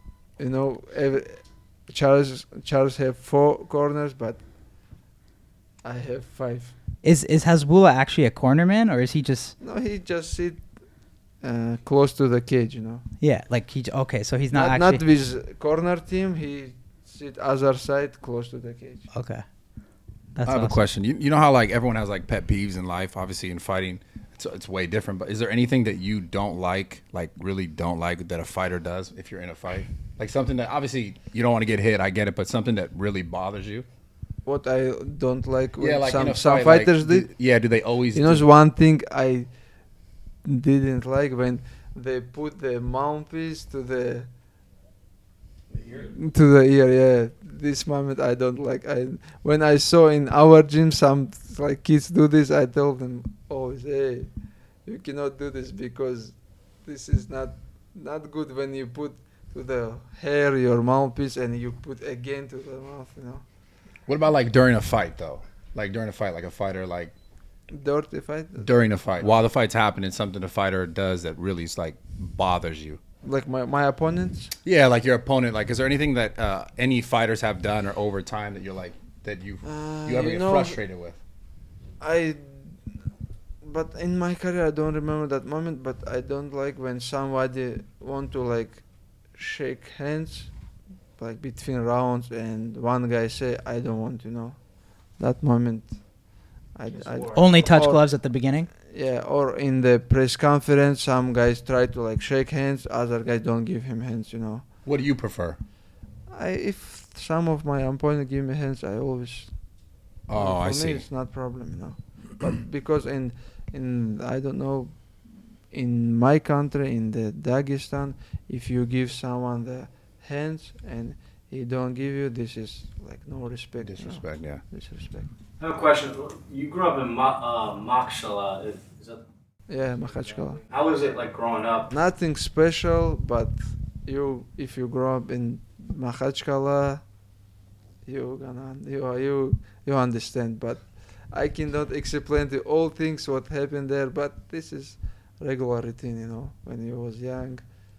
you know, ev Charles Charles have four corners, but I have five. Is is Hasbullah actually a cornerman or is he just No, he just sit uh, close to the cage, you know. yeah like he j- okay so he's not, not, actually with corner team. He sit other side close to the cage. okay. That's I have awesome. a question. You, you know how like everyone has like pet peeves in life, obviously in fighting, it's, it's way different. But is there anything that you don't like, like really don't like that a fighter does if you're in a fight? Like something that obviously you don't want to get hit, I get it, but something that really bothers you. What I don't like when yeah, like some in a some fight, like, fighters do- did. Yeah, do they always? You know, do- one thing I didn't like when they put the mouthpiece to the to the ear. Yeah, this moment I don't like. I when I saw in our gym some like kids do this, I told them, "Oh, hey, you cannot do this because this is not not good when you put to the hair your mouthpiece and you put again to the mouth. You know, what about like during a fight though? Like during a fight, like a fighter, like dirty fight during a fight, while the fight's happening, something the fighter does that really is like bothers you. like my my opponents. Yeah, like your opponent. Like, is there anything that uh, any fighters have done or over time that you're like that you Uh, you ever you get know- frustrated with? I but in my career I don't remember that moment but I don't like when somebody want to like shake hands like between rounds and one guy say I don't want you know that moment I, I Only touch or- gloves at the beginning. yeah or in the press conference some guys try to like shake hands other guys don't give him hands you know What do you prefer? I if some of my opponent give me hands I always Oh, for I me, see. It's not problem, you know. But because in in I don't know, in my country, in the Dagestan, if you give someone the hands and he don't give you, this is like no respect. you know, Disrespect, yeah. disrespect. I have a question. You grew up in Ma- uh, Makshala. Is, is that, Yeah, Makhachkala. how was it like growing up? Nothing special, but you if you grow up in Makhachkala, you gonna you you you understand. But I cannot explain the all things what happened there. But this is regular routine, you know. When you was young,